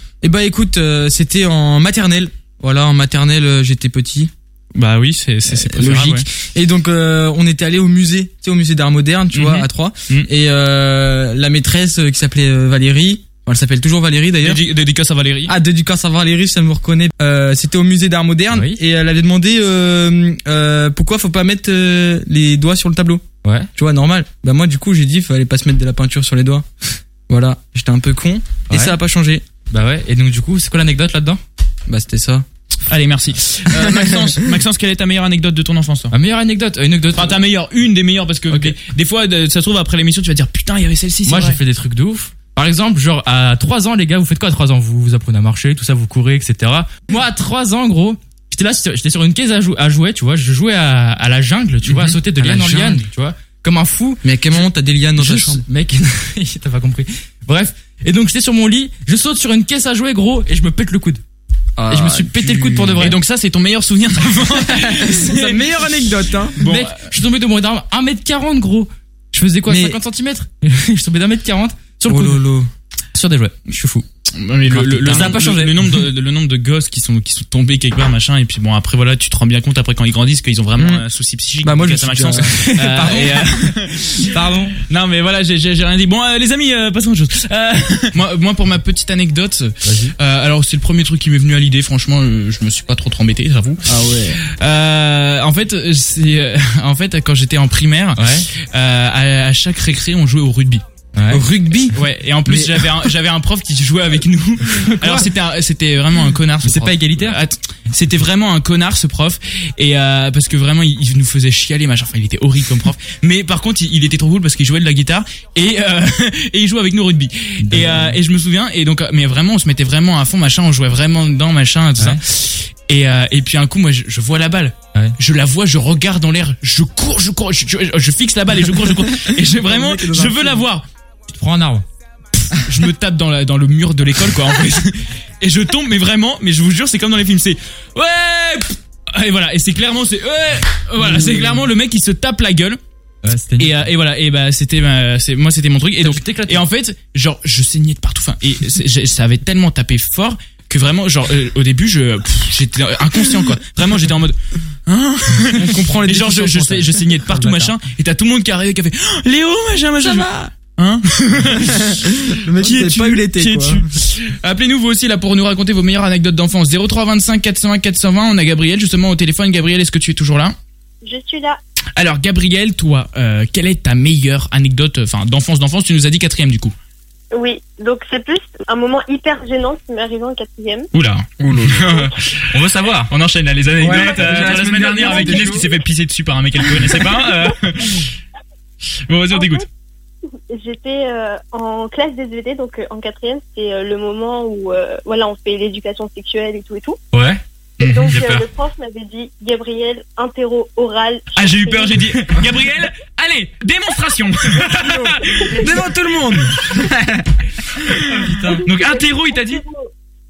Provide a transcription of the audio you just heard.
Et bah écoute, euh, c'était en maternelle. Voilà, en maternelle, euh, j'étais petit. Bah oui, c'est c'est logique. Et donc euh, on était allé au musée, tu sais, au musée d'art moderne, tu vois, Mhm. à Troyes. Mhm. Et euh, la maîtresse euh, qui s'appelait euh, Valérie, enfin, elle s'appelle toujours Valérie d'ailleurs. Dédicace à Valérie. Ah, dédicace à Valérie, ça me reconnaît. Euh, c'était au musée d'art moderne Oui. et elle avait demandé euh, euh, pourquoi faut pas mettre euh, les doigts sur le tableau. Ouais. Tu vois, normal. Bah moi du coup j'ai dit fallait pas se mettre de la peinture sur les doigts. voilà, j'étais un peu con et Ouais. ça a pas changé. Bah ouais. Et donc du coup, c'est quoi l'anecdote là-dedans Bah c'était ça. Allez, merci. Euh, Maxence, Maxence, quelle est ta meilleure anecdote de ton enfance toi Ma meilleure anecdote, une anecdote. Enfin, ta meilleure, une des meilleures, parce que Ok. des, des fois, de- ça se trouve, après l'émission, tu vas dire putain, il y avait celle-ci. c'est Moi, j'ai vrai. fait des trucs de ouf. Par exemple, genre à 3 ans, les gars, vous faites quoi à 3 ans vous, vous apprenez à marcher, tout ça, vous courez, etc. Moi, à 3 ans, gros, j'étais là, sur- j'étais sur une caisse à, jou- à jouets, tu vois. Je jouais à, à la jungle, tu vois, à Mhm. sauter de À la liane en liane, jungle. tu vois, comme un fou. Mais à quel moment t'as des lianes dans ta Je- chambre Mec, t'as pas compris. Bref. Et donc, j'étais sur mon lit, je saute sur une caisse à jouets, gros, et je me pète le coude. Ah, et je me suis Ah, pété le coude pour de vrai. Et donc ça, c'est ton meilleur souvenir d'avant. C'est la meilleure anecdote, hein. Bon, Mec, je suis tombé de mon arme 1m40, gros. Je faisais quoi, Mais- 50 cm Je suis tombé d'1m40 sur le coude, sur des jouets. Je suis fou. Oh mais le, le- le Ça a pas nombre- changé. Le, nombre de, le nombre de gosses qui sont qui sont tombés quelque part, machin, et puis bon après voilà, tu te rends bien compte après quand ils grandissent qu'ils ont vraiment Mm. un souci psychique. Bah moi je Donc, me suis à Maxence. Euh, Pardon. et, euh, Pardon. Non mais voilà, j'ai j'ai- j'ai rien dit. Bon euh, les amis, euh, passons à autre chose. Euh, moi, moi pour ma petite anecdote, Vas-y. euh, alors c'est le premier truc qui m'est venu à l'idée. Franchement, euh, je me suis pas trop trop embêté, j'avoue. Ah ouais. Euh, en fait, c'est euh, en fait quand j'étais en primaire, Ouais. euh, à, à chaque récré, on jouait au rugby. Ouais. rugby Ouais, et en plus Mais- j'avais un, j'avais un prof qui jouait avec nous. Alors c'était un- c'était vraiment un connard. ce Mais c'est prof. pas égalitaire Att- C'était vraiment un connard ce prof et euh, parce que vraiment il, il nous faisait chialer machin. Enfin il était horrible comme prof. Mais par contre il, il était trop cool parce qu'il jouait de la guitare et euh, et il jouait avec nous au rugby. Et, euh, et je me souviens et donc euh, mais vraiment on se mettait vraiment à fond machin. On jouait vraiment dedans machin tout Ouais. ça. Et, euh, et puis un coup moi je, je vois la balle. Ouais. Je la vois, je regarde dans l'air, je cours, je cours, je, je, je fixe la balle et je cours, je cours. Et je, vraiment, mec est dans un je veux film. la voir Tu te prends un arbre. je me tape dans, la, dans le mur de l'école quoi en fait. et je tombe mais vraiment mais je vous jure c'est comme dans les films c'est ouais pff, et voilà et c'est clairement c'est ouais voilà c'est clairement le mec qui se tape la gueule Ouais, c'était et, euh, et voilà et bah c'était ma- c'est moi c'était mon truc et donc t'éclates. et en fait genre je saignais de partout enfin et c'est- j'ai- ça avait tellement tapé fort que vraiment genre euh, au début je pff, j'étais inconscient quoi vraiment j'étais en mode hein euh, On comprend les et genre je, je, sais- je saignais de partout bâtard. machin et t'as tout le monde qui arrivait qui a fait Oh, Léo machin machin Je- hein Le mec Qui il es-tu pas eu l'été. Qui quoi. es-tu Appelez-nous vous aussi là pour nous raconter vos meilleures anecdotes d'enfance. 0325 401 420. On a Gabriel justement au téléphone. Gabriel, est-ce que tu es toujours là Je suis là. Alors Gabriel, toi, euh, quelle est ta meilleure anecdote, euh, enfin d'enfance d'enfance Tu nous as dit quatrième du coup. Oui, donc c'est plus un moment hyper gênant qui m'est arrivé en quatrième. Oula. on veut savoir. On enchaîne là les anecdotes. Ouais, euh, déjà, la semaine dernière avec c'était Inès qui s'est fait pisser dessus par un mec qu'elle connaissait pas. euh. Bon vas-y on En t'écoute. J'étais euh, en classe d'SVT, donc euh, en quatrième, c'est euh, le moment où euh, voilà, on fait l'éducation sexuelle et tout et tout. Ouais. Mhm, Et donc j'ai euh, peur. le prof m'avait dit Gabriel, interro oral. Ah j'ai eu peur, j'ai dit Gabriel, allez démonstration. Devant tout le monde. Donc interro il t'a dit Interro-